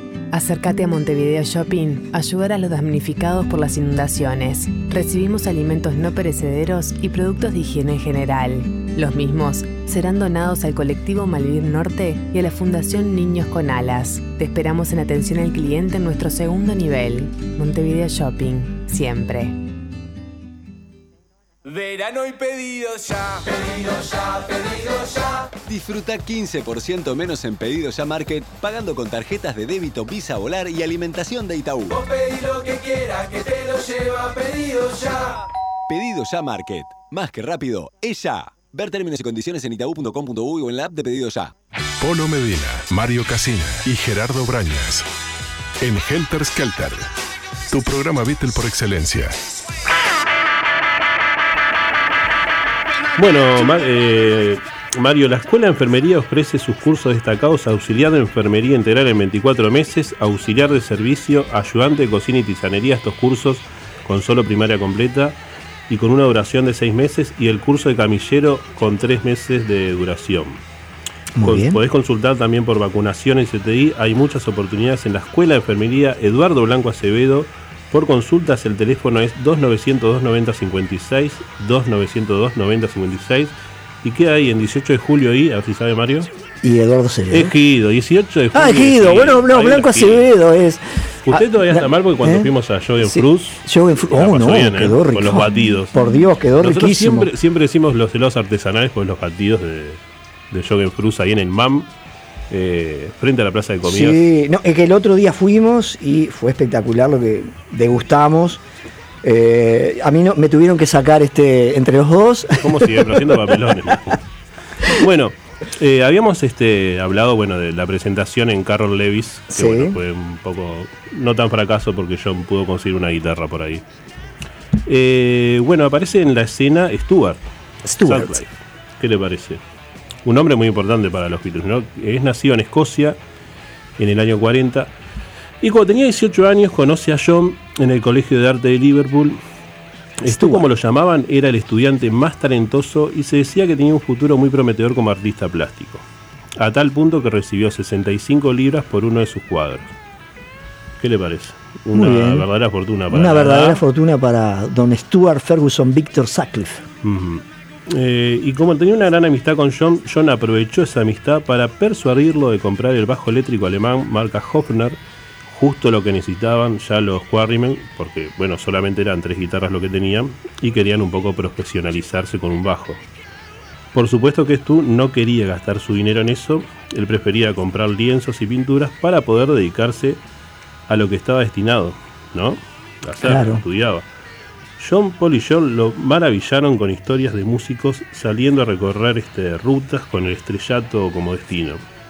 Acércate a Montevideo Shopping, ayudar a los damnificados por las inundaciones. Recibimos alimentos no perecederos y productos de higiene en general. Los mismos serán donados al colectivo Malvivir Norte y a la Fundación Niños con Alas. Te esperamos en atención al cliente en nuestro segundo nivel. Montevideo Shopping, siempre. Verano y pedidos ya. Pedidos ya, pedidos ya. Disfruta 15% menos en Pedido Ya Market pagando con tarjetas de débito Visa Volar y alimentación de Itaú. Vos pedí lo que quieras, que te lo lleva pedidos ya. Pedido Ya Market. Más que rápido, es ya. Ver términos y condiciones en itaú.com.uy o en la app de Pedido Ya. Polo Medina, Mario Casina y Gerardo Brañas. En Helter Skelter. Tu programa Beatle por excelencia. Bueno, eh, Mario, la Escuela de Enfermería ofrece sus cursos destacados auxiliar de enfermería integral en 24 meses, auxiliar de servicio, ayudante de cocina y tisanería. Estos cursos con solo primaria completa y con una duración de 6 meses y el curso de camillero con 3 meses de duración. Muy Con- bien. Podés consultar también por vacunaciones CTI. Hay muchas oportunidades en la Escuela de Enfermería Eduardo Blanco Acevedo. Por consultas el teléfono es 2902-9056, 2902-9056 y queda ahí en 18 de julio y, a ver si sabe Mario. Y Eduardo Acevedo. Ejido, 18 de julio. Ah, Ejido, bueno, no, Blanco. Acevedo es. Usted Ah, todavía está la- mal porque cuando ¿eh? fuimos a Joe Sí, Cruz. Joe Fru- oh, no, quedó rico. Con los batidos. Por Dios, quedó Nosotros riquísimo. Siempre, siempre decimos los helados artesanales con los batidos de, de Joe Cruz ahí en el MAM, eh, frente a la plaza de comidas. Sí, no, es que el otro día fuimos y fue espectacular lo que degustamos. Eh, a mí no, me tuvieron que sacar este entre los dos. ¿Cómo siguen haciendo papelones? bueno, eh, habíamos este, hablado bueno, de la presentación en Carol Levis, que Sí. bueno, fue un poco, no tan fracaso porque John pudo conseguir una guitarra por ahí. Eh, bueno, aparece en la escena Stuart. Stuart. ¿Qué le parece? Un hombre muy importante para los Beatles, ¿no? Es nacido en Escocia en el año 40 y cuando tenía 18 años conoce a John en el Colegio de Arte de Liverpool. Esto, como lo llamaban, era el estudiante más talentoso y se decía que tenía un futuro muy prometedor como artista plástico. A tal punto que recibió 65 libras por uno de sus cuadros. ¿Qué le parece? Una verdadera fortuna para Una verdadera fortuna para don Stuart Ferguson Victor Sutcliffe. Eh, y como tenía una gran amistad con John, John aprovechó esa amistad para persuadirlo de comprar el bajo eléctrico alemán marca Hofner, justo lo que necesitaban ya los Quarrymen, porque bueno, solamente eran tres guitarras lo que tenían, y querían un poco profesionalizarse con un bajo. Por supuesto que Stu no quería gastar su dinero en eso, él prefería comprar lienzos y pinturas para poder dedicarse a lo que estaba destinado, ¿no? hacer, Claro. estudiaba. John, Paul y John lo maravillaron con historias de músicos saliendo a recorrer este, rutas con el estrellato como destino.